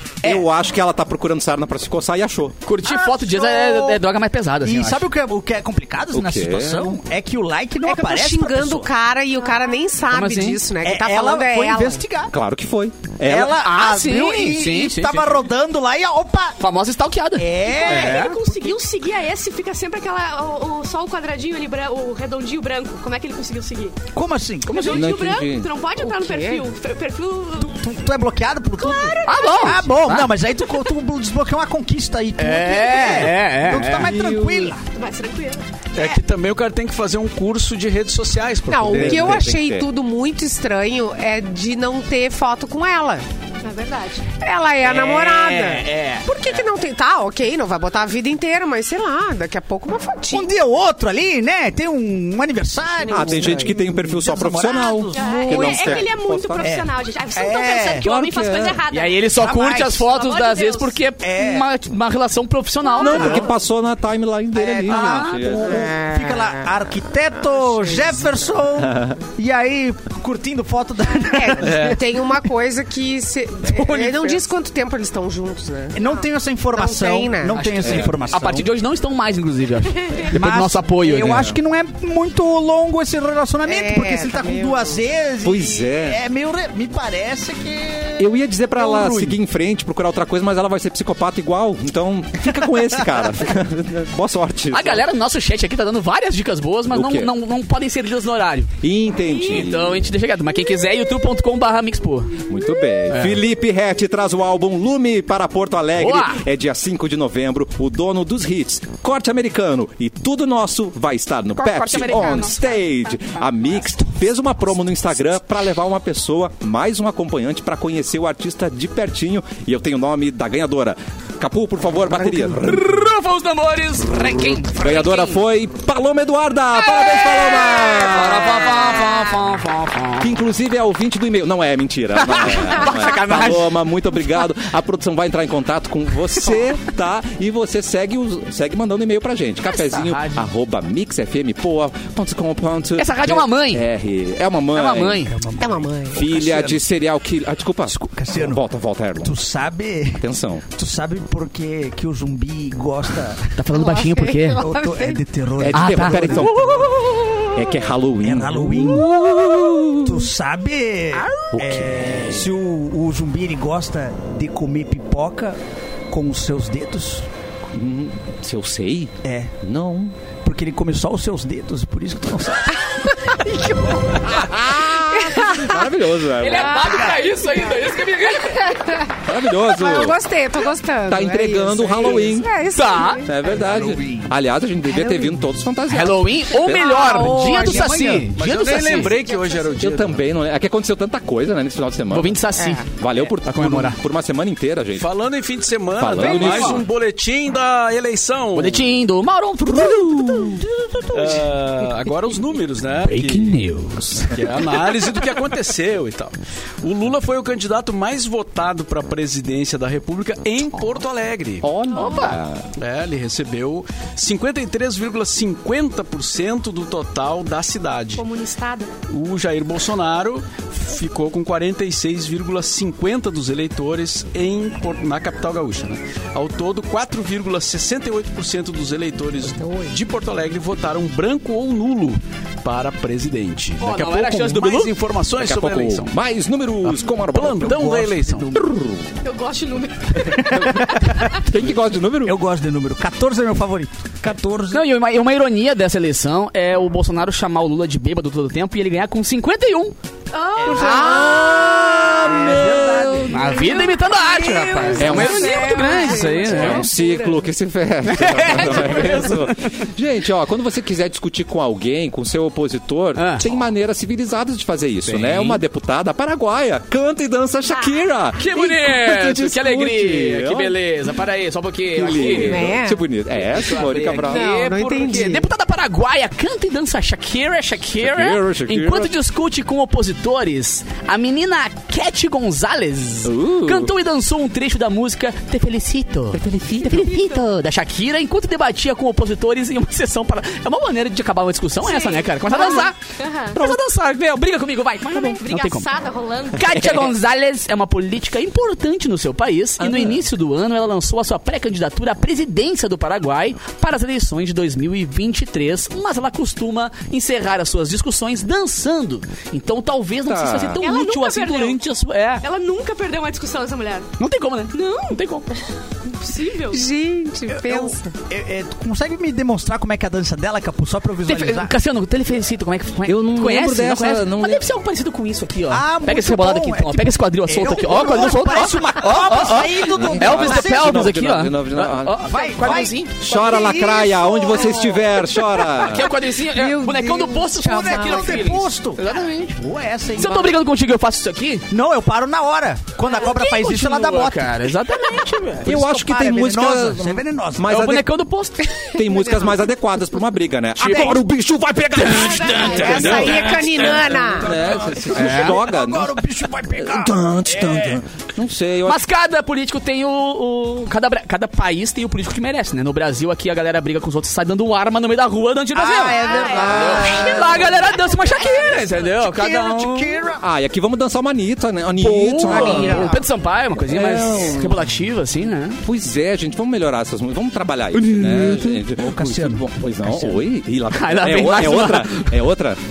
Eu acho que ela tá procurando sarna pra se coçar e achou. Curtir foto de ex é, é droga mais pesada, assim, E eu acho. sabe o que, é, o que é complicado O na quê? situação? É que o like não É que eu tô aparece pra xingando pessoa. o cara e o cara nem sabe assim? disso, né? É, Que tá ela falando é foi ela. investigar. Claro que foi. Ela Ah, abriu sim, e, sim, e sim, tava sim. rodando lá e ah, opa! Famosa stalkeada. É, Ele conseguiu seguir a esse, fica sempre aquela. o- o- só o quadradinho ali, bran- o redondinho branco. Como é que ele conseguiu seguir? como assim? Como assim? Não Redondinho branco, entendi. tu não pode entrar no perfil. Fe- Perfil. Tu, tu é bloqueado por tudo? Ah, bom! Ah, bom, não, mas aí tu, tu desbloqueou uma conquista aí. tu- É, é, Então tu tá é. mais tranquila. Tu vai tranquilo. É que também o cara tem que fazer um curso de redes sociais. pra Não, poder- o que eu tem que achei ter. tudo muito estranho é de não ter foto com ela. É verdade. Ela é a namorada. é. Por que, que não tem? Tá, ok, não vai botar a vida inteira, mas sei lá, daqui a pouco uma fotinha. Um dia ou outro ali, né? Tem um, um aniversário. Ah, tem gente que tem um perfil só Dos profissional. namorados, É, não é que quer ele é muito postar. profissional, gente. Ah, vocês não estão É, pensando que o claro homem faz que coisa é. errada. E aí ele só Jamais. curte as fotos Pelo amor das de vezes Deus. porque é É. uma, uma relação profissional. né? Não, entendeu? porque passou na timeline dele ali, Ah, gente. o- né. o- Fica lá, é arquiteto Jefferson. e aí, curtindo foto da. É, Tem uma coisa que. Se, é, ele não diz quanto tempo eles estão juntos, né? Não tenho essa informação. Não Não tem, tem, né? essa informação. A partir de hoje não estão mais, inclusive, eu acho. Depois Mas do nosso apoio. Eu né? acho que não é muito longo esse relacionamento, É, porque se ele tá, tá com meio- duas vezes. Pois é. É meio. re- Me parece que. Eu ia dizer pra Deu ela ruim. seguir em frente, procurar outra coisa, mas ela vai ser psicopata igual. Então, fica com esse, cara. Boa sorte. A galera do nosso chat aqui tá dando várias dicas boas, mas Do não, quê? não, não podem ser lidas no horário. Entendi. Então a gente deixa quieto. Mas quem quiser, youtube.com.br mixpo. Muito bem. Felipe Rett traz o álbum Lume para Porto Alegre. Boa! É dia 5 de novembro, o dono dos hits, Corte Americano e Tudo Nosso vai estar no Pepsi On Stage. A Mix fez uma promo no Instagram para levar uma pessoa, mais um acompanhante, para conhecer o artista de pertinho. E eu tenho o nome da ganhadora. Capu, por favor, bateria. Rufa os tambores! Requim! Ganhadora foi Paloma Eduarda. Parabéns, Paloma! Que inclusive é ouvinte do e-mail. Não é, mentira. Não é, não é. Sacanagem. Paloma, muito obrigado. A produção vai entrar em contato com você, tá? E você segue, os- segue mandando e-mail pra gente. Cafezinho, rádio. arroba mixfmpoa.com.br. Essa rádio é uma mãe. R. É uma mãe. É uma mãe. É mamãe. Filha de serial killer. Ah, desculpa. Cassiano. Volta, volta, Erlon. Tu sabe. Atenção. Tu sabe por que, que o zumbi gosta. Tá falando baixinho por quê? Eu tô- é de terror. É de Ah, terror, tá. peraí, então. É que é Halloween. É Halloween. Tu sabe O quê? é, se o, o zumbi ele gosta de comer pipoca com os seus dedos? Se eu sei? É, Não. porque ele come só os seus dedos, por isso que tu não sabe. Maravilhoso, né? velho. Ele é pago pra isso ainda, isso que me irrita. Maravilhoso. Mas Ah, eu gostei, tô gostando. Tá entregando o é Halloween. isso, É isso. Tá. aí. É verdade. Aliás, a gente devia ter vindo todos fantasiados. Halloween, ou melhor, Ah, dia do hoje, Saci. Mas Dia eu do nem Saci. lembrei que hoje era o dia. Eu também não lembro. É que aconteceu tanta coisa, né, nesse final de semana. Vou vir de Saci. Valeu por, comemorar. por, por uma semana inteira, gente. Falando em fim de semana, Falando tem nisso. mais um boletim da eleição. Boletim do Mauro. Ah, agora os números, né? Que- news. que é a análise do que aconteceu e tal. O Lula foi o candidato mais votado para a presidência da República em Porto Alegre. Olha. É, ele recebeu 53,50% do total da cidade. Comunistada. O Jair Bolsonaro ficou com 46,50% dos eleitores em, Por- na capital gaúcha. Né? Ao todo, 4,68% dos eleitores de Porto Alegre votaram branco ou nulo para presidente. Ó, Daqui a não era a pouco, chance do mais Bilu? informações Daqui a sobre a, pouco, eleição. mais números com Mauro Borba. Plantão da eleição. Eu gosto de número. Quem que gosta de número? Eu gosto de número. 14 é meu favorito. 14. Não, e uma, e uma ironia dessa eleição é o Bolsonaro chamar o Lula de bêbado todo o tempo e um. ele ganhar com 51. Ah! É A vida imitando a arte, rapaz. É uma ironia muito grande isso aí, É né? um ciclo que se fecha. não é mesmo? Gente, ó, quando você quiser discutir com alguém, com seu opositor, Ah. tem maneiras civilizadas de fazer isso, né? Uma deputada paraguaia canta e dança Shakira. Que Enquanto bonito, discute. que alegria, que Ó, beleza. Para aí, só um que pouquinho lindo. aqui. Né? Que bonito. É, Simone Cabral. Não, não Porque entendi. Deputada paraguaia canta e dança Shakira, Shakira, Shakira, Shakira. enquanto discute com opositores. A menina Cat Gonzalez Uh. cantou e dançou um trecho da música Te Felicito. Te Felicito. Da Shakira, enquanto debatia com opositores em uma sessão para. É uma maneira de acabar uma discussão essa, né, cara? Começa a dançar. Aham. Começa a dançar, meu, briga comigo, vai. Mas uma brigaçada rolando. Kátia Gonzalez é uma política importante no seu país e no início do ano ela lançou a sua pré-candidatura à presidência do Paraguai para as eleições de 2023, mas ela costuma encerrar as suas discussões dançando. Então talvez não Tá. seja tão Ela útil nunca assim perdeu. durante a sua... É, Ela nunca perdeu uma discussão, essa mulher. não tem como, né? Não. Não tem como. Impossível. Gente, Eu, pensa. eu- eu- um, é, tu consegue me demonstrar como é que é a dança dela, Capu? Só pra eu visualizar. Cassiano, telefelicito, como é que... Como é? Eu não Tu conhece? lembro dessa, conhece? não Mas lembro. deve ser algo parecido com isso aqui, ó. Ah, pega muito esse rebolado bom, aqui, é ó. tipo- Pega esse quadril solto aqui, ó. Quadril solto, Parece ó. uma copa saindo do... Elvis tá the Cacete. Pelvis novo, aqui, de ó. novo, de novo, de novo. Ó, ó, Vai, vai. quadrilzinho. Chora, Que lacraia, isso? onde você estiver, chora. Que é o quadrizinho, é Meu o bonecão Deus, do posto, como é chamado. aquilo, Bonecão do Feliz? posto. Exatamente. Boa essa, hein? Se eu tô brigando contigo e eu faço isso aqui, Não, eu paro na hora. Quando a cobra faz isso, ela dá É, continua, bota. Cara, exatamente, velho. Eu acho que Para, tem é música. venenosa, você é venenosa. É mais o ade- bonecão do posto. Tem músicas mais adequadas pra uma briga, né? Tipo- Agora o bicho vai pegar! Essa aí é caninana. É, se- se- se joga. Agora o bicho vai pegar. É, Tum, tum, tum. Não sei, eu acho Mas cada político tem o. o- cada, bra- cada país tem o político que merece, né? No Brasil, aqui a galera briga com os outros, sai dando uma arma no meio da rua, dando tiro pra cima. Ah, é verdade. Lá a galera dança uma Shakira, entendeu? Cada um. Shakira. Ah, e aqui vamos dançar uma Anitta, né? Anitta. Pô, o Pedro Sampaio, uma coisinha É, mais um- regulativa, assim, né? Pois é, gente, vamos melhorar essas músicas. Vamos trabalhar isso, né, gente? Ô, Cassiano. Pois não, oi. Ih, lá- Ai, lá é, vem o- mais é uma. outra? É outra?